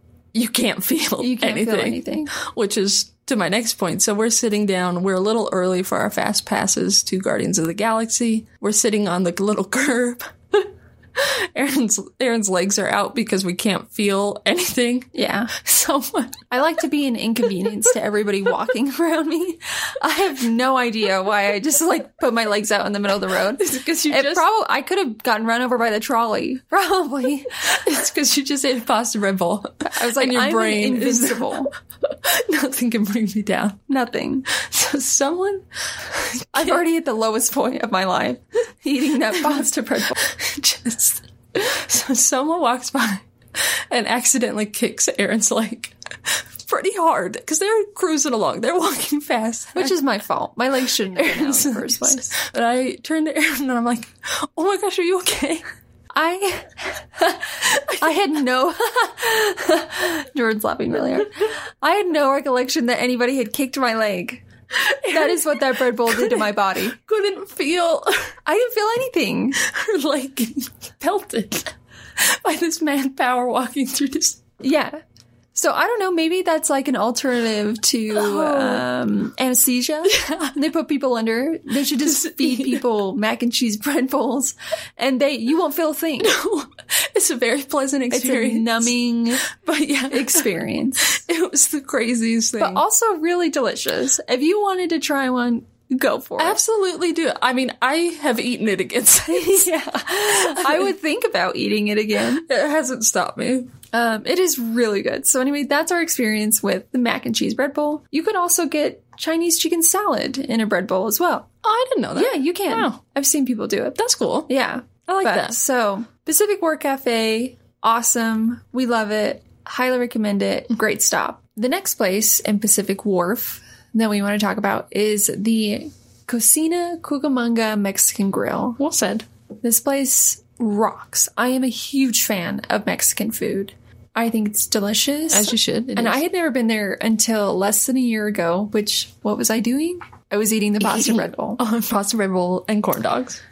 you can't feel You can't anything. feel anything. which is to my next point. So we're sitting down. We're a little early for our fast passes to Guardians of the Galaxy. We're sitting on the little curb. Aaron's Aaron's legs are out because we can't feel anything. Yeah. Someone I like to be an inconvenience to everybody walking around me. I have no idea why I just like put my legs out in the middle of the road. because you It just probably I could have gotten run over by the trolley. Probably. it's because you just ate pasta Red Bull. I was like, And your I'm brain is- invincible. Nothing can bring me down. Nothing. So someone I've already at the lowest point of my life eating that pasta bread bowl. just so someone walks by and accidentally kicks Aaron's leg pretty hard because they're cruising along. They're walking fast. Which is my fault. My legs shouldn't have been out in the first place. But I turned to Aaron and I'm like, "Oh my gosh, are you okay?" I I had no Jordan's laughing really hard. I had no recollection that anybody had kicked my leg. That is what that bread bowl did to my body. Couldn't feel I didn't feel anything. her leg getting pelted by this manpower walking through this. Yeah. So I don't know. Maybe that's like an alternative to Oh. um, anesthesia. They put people under. They should just feed people mac and cheese bread bowls, and they you won't feel a thing. it's a very pleasant It's experience. a numbing but yeah, experience, it was the craziest thing. but also really delicious. If you wanted to try one, go for it. Absolutely do it. I mean, I have eaten it again since. Yeah, I would think about eating it again. It hasn't stopped me. Um, it is really good. So anyway, that's our experience with the mac and cheese bread bowl. You could also get Chinese chicken salad in a bread bowl as well. Oh, I didn't know that. Yeah, you can. Wow. I've seen people do it. That's cool. Yeah, I like but- that. So Pacific War Cafe, awesome. We love it. Highly recommend it. Great stop. The next place in Pacific Wharf that we want to talk about is the Cocina Cucamonga Mexican Grill. Well said. This place rocks. I am a huge fan of Mexican food. I think it's delicious. As you should. and I had never been there until less than a year ago, which what was I doing? I was eating the pasta bread bowl. on pasta bread bowl and corn dogs.